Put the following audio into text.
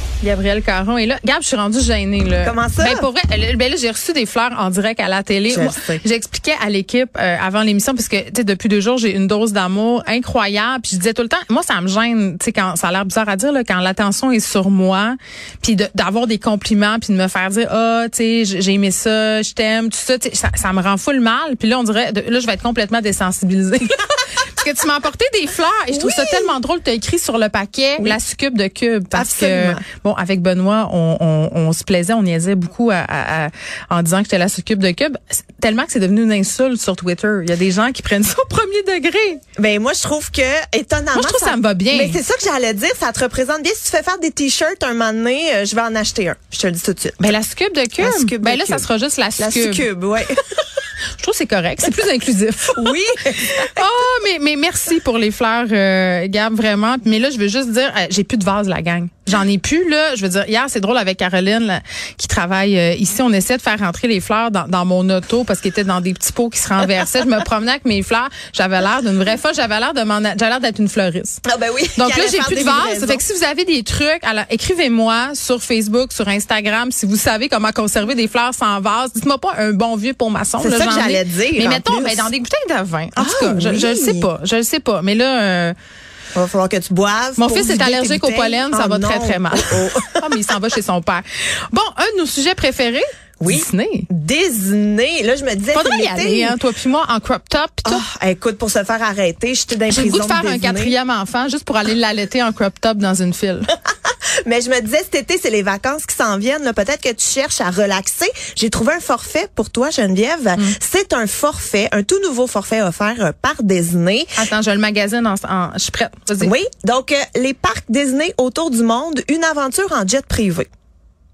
Gabrielle Caron est là. Gab, je suis rendue gênée. Là. Comment ça? Ben, pour vrai, le- ben là, j'ai reçu des fleurs en direct à la télé. Je Moi, sais. J'expliquais à l'équipe euh, avant l'émission, parce que tu sais, depuis deux jours, j'ai une dose d'amour incroyable. Puis je disais tout le temps, moi, ça me gêne, tu sais, quand ça a l'air bizarre à dire, là, quand l'attention est sur moi, puis de- d'avoir des compliments, puis de me faire dire, ah, tu sais, j- j'ai aimé ça, je t'aime, tout ça, tu sais, ça, ça me rend fou le mal. Puis là, on dirait, de- là, je vais être complètement désensibilisée. Parce que tu m'as apporté des fleurs et je trouve ça tellement drôle. Tu as écrit sur le paquet la succube de cube parce Absolument. que Bon, avec Benoît, on, on- on se plaisait, on niaisait beaucoup à- à- à- en disant que j'étais la succube de Cube. C'est- Tellement que c'est devenu une insulte sur Twitter. Il y a des gens qui prennent ça au premier degré. Ben moi je trouve que étonnamment Moi, je trouve ça me va bien. Mais c'est ça que j'allais dire, ça te représente bien si tu fais faire des t-shirts un moment donné, euh, je vais en acheter un. Je te le dis tout de suite. Ben, la succube de Cube. La succube ben de là, ça Cube. sera juste la La succube. succube, ouais. Je trouve que c'est correct. C'est plus inclusif. oui. Oh, mais, mais merci pour les fleurs, euh, Gab, vraiment. Mais là, je veux juste dire, euh, j'ai plus de vase, la gang. J'en ai plus, là. Je veux dire, hier, c'est drôle avec Caroline, là, qui travaille euh, ici. On essayait de faire rentrer les fleurs dans, dans mon auto parce qu'ils étaient dans des petits pots qui se renversaient. Je me promenais avec mes fleurs. J'avais l'air d'une vraie folle. J'avais l'air de m'en, a- j'avais l'air d'être une fleuriste. Ah ben oui. Donc qui là, allait j'ai faire plus de des vase. livraisons. Ça fait que si vous avez des trucs, alors écrivez-moi sur Facebook, sur Instagram, si vous savez comment conserver des fleurs sans vase. Dites-moi pas un bon vieux pour maçon. C'est là, ça que j'en ai. j'allais dire, Mais en mettons, plus. ben, dans des bouteilles de vin. En Ah, tout cas, je, je le oui. sais pas. Je le sais pas. Mais là, euh, va falloir que tu boives. mon pour fils est vider tes allergique au bouteilles. pollen, ça Ah, va très non. très mal. Oh, oh. Ah, mais il s'en va chez son père. Bon, un de nos sujets préférés, Oui. Disney. Désiné, là je me disais Faudrait c'est y l'été. aller, hein, toi puis moi, en crop top pis tout. Ah, écoute, pour se faire arrêter, j'étais dans les J'ai le goût de prisons faire de un Disney. quatrième enfant juste pour aller l'allaiter en crop top dans une file. Mais je me disais, cet été, c'est les vacances qui s'en viennent. là. Peut-être que tu cherches à relaxer. J'ai trouvé un forfait pour toi, Geneviève. C'est un forfait, un tout nouveau forfait offert euh, par Disney. Attends, je le magazine en, en- je suis prête. Vas-y. Oui, donc euh, les parcs Disney autour du monde, une aventure en jet privé.